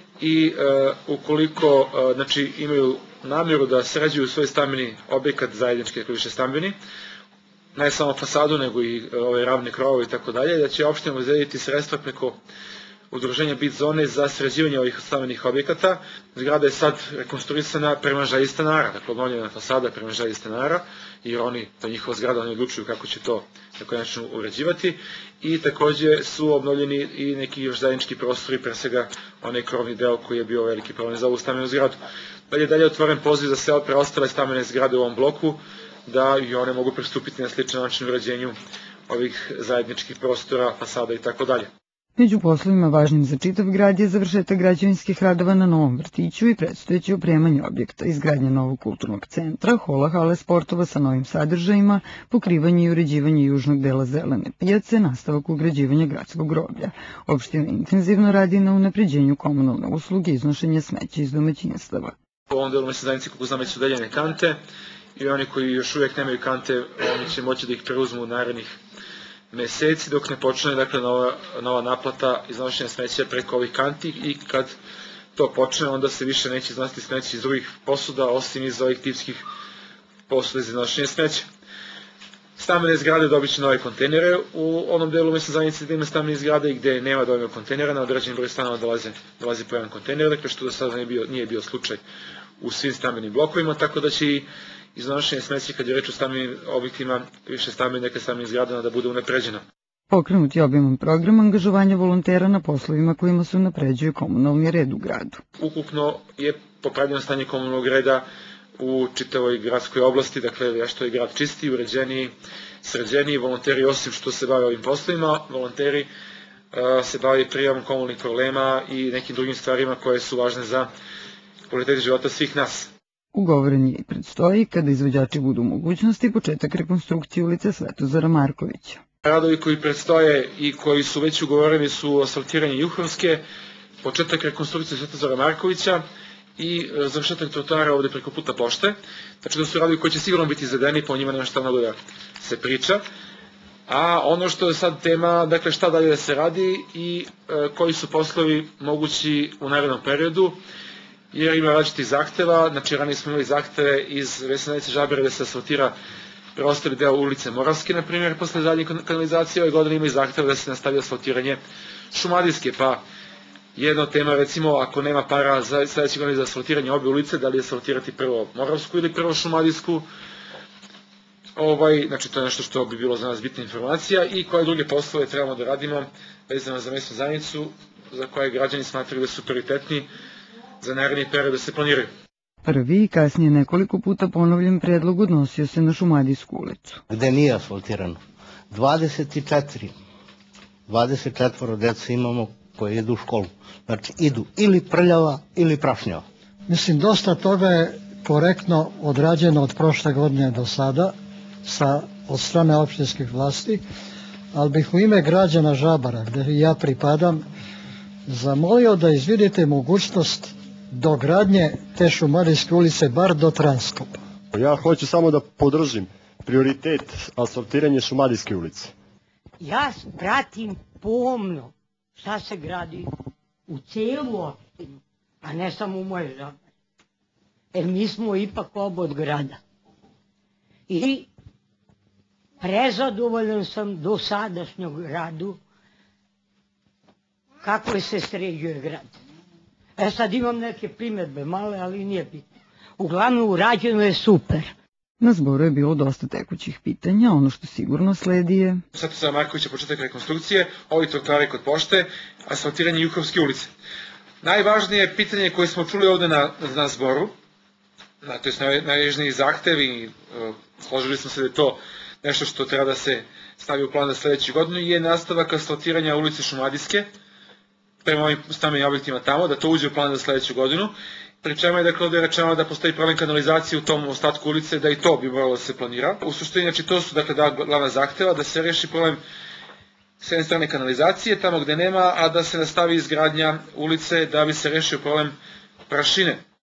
i uh, ukoliko uh, znači imaju namjeru da sređuju svoj stambeni objekat zajednički, ako više stambeni, ne samo fasadu, nego i e, ove ravne krovove i tako dalje, da će opština uzediti sredstva preko udruženja bit zone za sređivanje ovih stambenih objekata. Zgrada je sad rekonstruisana prema želji stanara, dakle obnovljena fasada prema želji stanara, jer oni, to njihova zgrada, oni odlučuju kako će to na koji način uređivati i takođe su obnovljeni i neki još zajednički prostori, pre svega onaj krovni deo koji je bio veliki problem za ovu stambenu zgradu. Dalje dalje otvoren poziv za sve preostale stambene zgrade u ovom bloku, da i one mogu pristupiti na sličan način uređenju ovih zajedničkih prostora, fasada i tako dalje. Među poslovima važnim za čitav grad je završetak građevinskih radova na novom vrtiću i predstojeće opremanje objekta, izgradnja novog kulturnog centra, hola hale sportova sa novim sadržajima, pokrivanje i uređivanje južnog dela zelene pijace, nastavak ugrađivanja gradskog groblja. Opština intenzivno radi na unapređenju komunalne usluge i iznošenja smeća iz domaćinstava. U ovom delu mesne zajednice, kako znam, već su deljene kante i oni koji još uvijek nemaju kante, oni će moći da ih preuzmu u narednih meseci dok ne počne dakle nova, nova naplata iznošenja smeća preko ovih kanti i kad to počne onda se više neće iznositi smeće iz drugih posuda osim iz ovih tipskih posuda za iznošenje smeća. Stambene zgrade dobit će nove kontejnere u onom delu mesne zajednice gde ima stambene zgrade i gde nema dovoljno kontejnera, na određen broj stanova dolaze, dolazi po jedan kontejner, dakle što do sada nije bio, nije bio slučaj u svim stambenim blokovima, tako da će i iznošenje smeća kad je reč o stambenim objektima, više stambenih, neke stambenih zgradama da bude unapređeno. Pokrenut je obiman program angažovanja volontera na poslovima kojima se unapređuje komunalni red u gradu. Ukupno je popravljeno stanje komunalnog reda u čitavoj gradskoj oblasti, dakle što je grad čisti, uređeniji, sređeniji, volonteri osim što se bave ovim poslovima, volonteri uh, se bave prijavom komunalnih problema i nekim drugim stvarima koje su važne za kvalitet života svih nas. Ugovoren je i predstoji kada izvođači budu u mogućnosti početak rekonstrukcije ulice Svetozara Markovića. Radovi koji predstoje i koji su već ugovoreni su asfaltiranje Juhovske, početak rekonstrukcije Svetozara Markovića i e, završetak trotoara ovde preko puta pošte. Znači da su radovi koji će sigurno biti izvedeni, po njima nema šta mnogo da se priča. A ono što je sad tema, dakle šta dalje da se radi i e, koji su poslovi mogući u narednom periodu jer ima različitih zahteva, znači ranije smo imali zahteve iz Veselanice Žabere da se asfaltira preostali deo ulice Moravske, na primjer, posle zadnje kanalizacije, ove godine ima i zahteva da se nastavi asfaltiranje Šumadijske, pa jedna od tema, recimo, ako nema para za sledeće godine za asfaltiranje obe ulice, da li asfaltirati prvo Moravsku ili prvo Šumadijsku, ovaj, znači to je nešto što bi bilo za nas bitna informacija. I koje druge poslove trebamo da radimo vezano za mesnu zajednicu, za koje građani smatraju da su prioritetni, za naredni period da se planiraju. Prvi i kasnije nekoliko puta ponovljen predlog odnosio se na Šumadijsku ulicu. Gde nije asfaltirano. 24, 24 deca imamo koje idu u školu. Znači idu ili prljava ili prašnjava. Mislim, dosta toga je korektno odrađeno od prošle godine do sada sa, od strane opštinskih vlasti, ali bih u ime građana Žabara, gde ja pripadam, zamolio da izvidite mogućnost dogradnje te Šumarijske ulice bar do Transkopa. Ja hoću samo da podržim prioritet asfaltiranje Šumadijske ulice. Ja pratim pomno šta se gradi u celu opštinu, a ne samo u moje žabare. Jer mi smo ipak oba od grada. I prezadovoljan sam do sadašnjog radu kako se sređuje grad. E sad imam neke primetbe male, ali nije bitno. uglavnom urađeno je super. Na zboru je bilo dosta tekućih pitanja, ono što sigurno sledi je... Svetozara Markovića početak rekonstrukcije, ovi trotoari kod pošte, asfaltiranje Juhovske ulice. Najvažnije pitanje koje smo čuli ovde na, na zboru, na, to je naj, najvažniji zahtev i uh, složili smo se da je to nešto što treba da se stavi u plan za sledeću godinu, je nastavak asfaltiranja ulice Šumadijske, prema ovim stambenim objektima tamo, da to uđe u plan za sledeću godinu. Pri čemu je dakle ovde rečeno da postoji problem kanalizacije u tom ostatku ulice, da i to bi moralo da se planira. U suštini, znači to su dakle da glavna zahteva, da se reši problem s jedne strane kanalizacije, tamo gde nema, a da se nastavi izgradnja ulice da bi se rešio problem prašine.